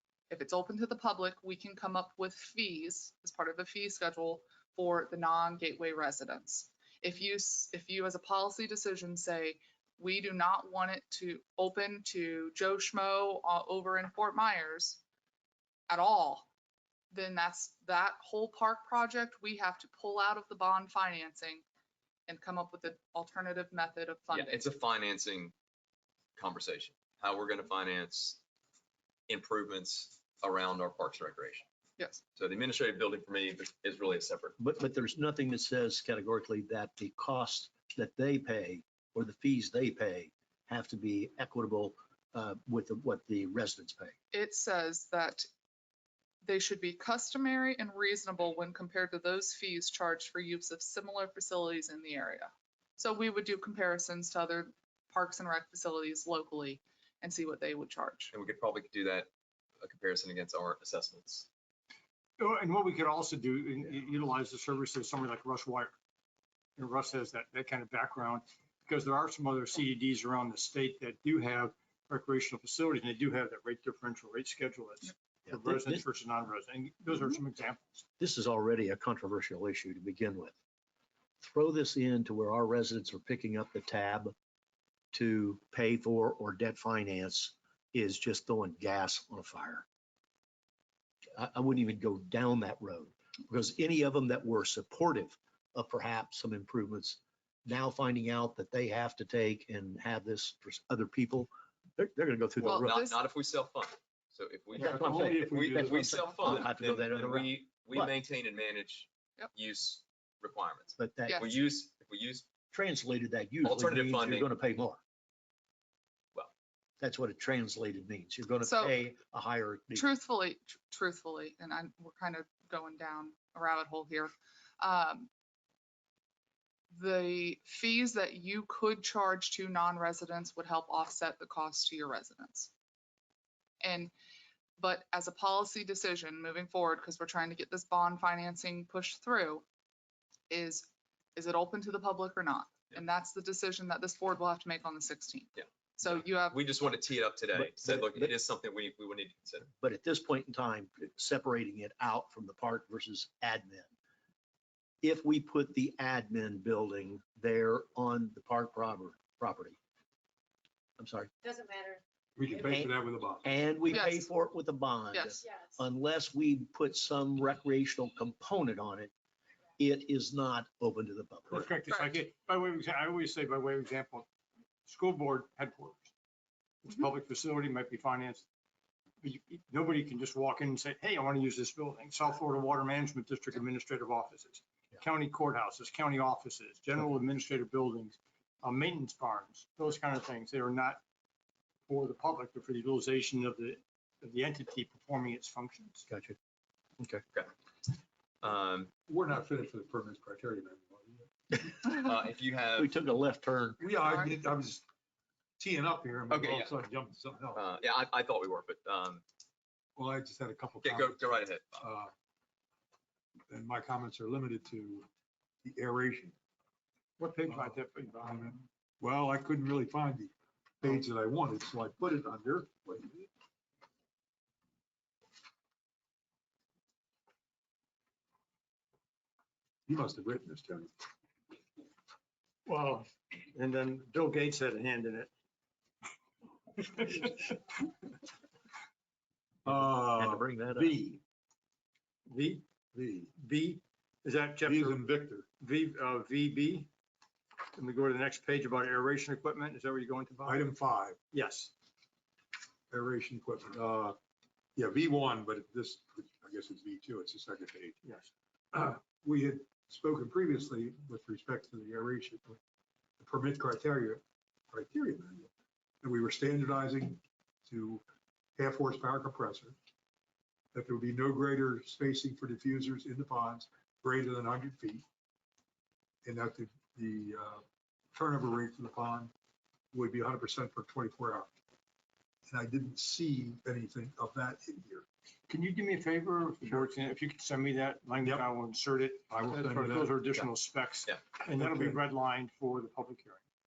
If it's open to the public, we can come up with fees as part of the fee schedule for the non-gateway residents. If you, s- if you as a policy decision say, we do not want it to open to Joe Schmo uh, over in Fort Myers at all, then that's, that whole park project, we have to pull out of the bond financing and come up with an alternative method of Yeah, funding. it's a financing conversation, how we're gonna finance improvements around our parks and recreation. Yes. So the administrative building for me is really a separate, But, but there's nothing that says categorically that the costs that they pay or the fees they pay have to be equitable uh, with the- what the residents pay. it says that they should be customary and reasonable when compared to those fees charged for use of similar facilities in the area. So we would do comparisons to other parks and rec facilities locally and see what they would charge. and we could probably do that, a comparison against our assessments. Oh, And what we could also do, in- u- utilize the services of somebody like Russ Wire. And Russ has that, that kind of background, because there are some other CEDs around the state that do have recreational facilities, and they do have that rate differential rate schedule that's Yeah, for thi- residents thi- versus non-resident. And Those are some examples. This is already a controversial issue to begin with. Throw this in to where our residents are picking up the tab to pay for or debt finance is just throwing gas on a fire. I, I wouldn't even go down that road because any of them that were supportive of perhaps some improvements, now finding out that they have to take and have this for s- other people, they're, they're going to go through Well, the not, this- not if we self-fund. So if we, That's what I'm saying. Only if we, do if we that's that. what I'm saying. self-fund, I'll have to go then that other then route. we, we But- maintain and manage Yep. use requirements. but that Yeah. If we use, if we use, translated that usually Alternative means you're funding. gonna pay more. Well. That's what it translated means. You're gonna So- pay a higher. fee. Truthfully, tr- truthfully, and I'm, we're kind of going down a rabbit hole here. um, The fees that you could charge to non-residents would help offset the cost to your residents. And, but as a policy decision moving forward, because we're trying to get this bond financing pushed through, is, is it open to the public or not? And that's the decision that this board will have to make on the 16th. Yeah. So you have, we just want to tee it up today. But- Said, but- look, but- it is something we, we would need to consider. But at this point in time, separating it out from the park versus admin. If we put the admin building there on the park proper, property. I'm sorry, Doesn't matter, We can pay for that with a bond. and we pay Yes. for it with a bond. yes. yes. Unless we put some recreational component on it, it is not open to the public. Correct. It's like, by way of example, I always say by way of example, school board headquarters. It's a Mhm. public facility, might be financed. But you- you- Nobody can just walk in and say, hey, I want to use this building. South Florida Water Management District Administrative Offices, Yeah. county courthouses, county offices, general administrative buildings, uh, maintenance barns, those kind of things. They are not for the public, but for the utilization of the, of the entity performing its functions. Gotcha. Uh-huh. Um, We're not fitted for the permanent criteria anymore. uh, if you have. We took a left turn. We are, I did- I was teeing up here and we Okay, all of yeah. a sudden jumped to something else. Uh, yeah, I, I thought we were, but, um, Well, I just had a couple. okay, go, comments. go right ahead. Bob. Uh, And my comments are limited to the aeration. What page might that be? Brian? Um, Well, I couldn't really find the page that I wanted, so I put it under. wait a minute. You must have written this, Tony. Well, and then Bill Gates had a hand in it. Had to Uh, bring that up. B, V, B, B, is that B as chapter in Victor. V, uh, VB? Can we go to the next page about aeration equipment? Is that where you're going to, Bob? Item five, Yes. aeration equipment. Uh, Yeah, V1, but this, I guess it's V2, it's the second page. Yes. We had spoken previously with respect to the aeration, the permit criteria, criteria manual, and we were standardizing to half horsepower compressor, that there would be no greater spacing for diffusers in the ponds greater than 100 feet, and that the, the uh, turnover rate for the pond would be 100% for 24 hours. And I didn't see anything of that in here. Can you do me a favor, if the board can- if you could send me that language, Yep. I will insert it. I will That's send you right, that. Those are additional specs. Yeah. And that'll be Okay. redlined for the public hearing.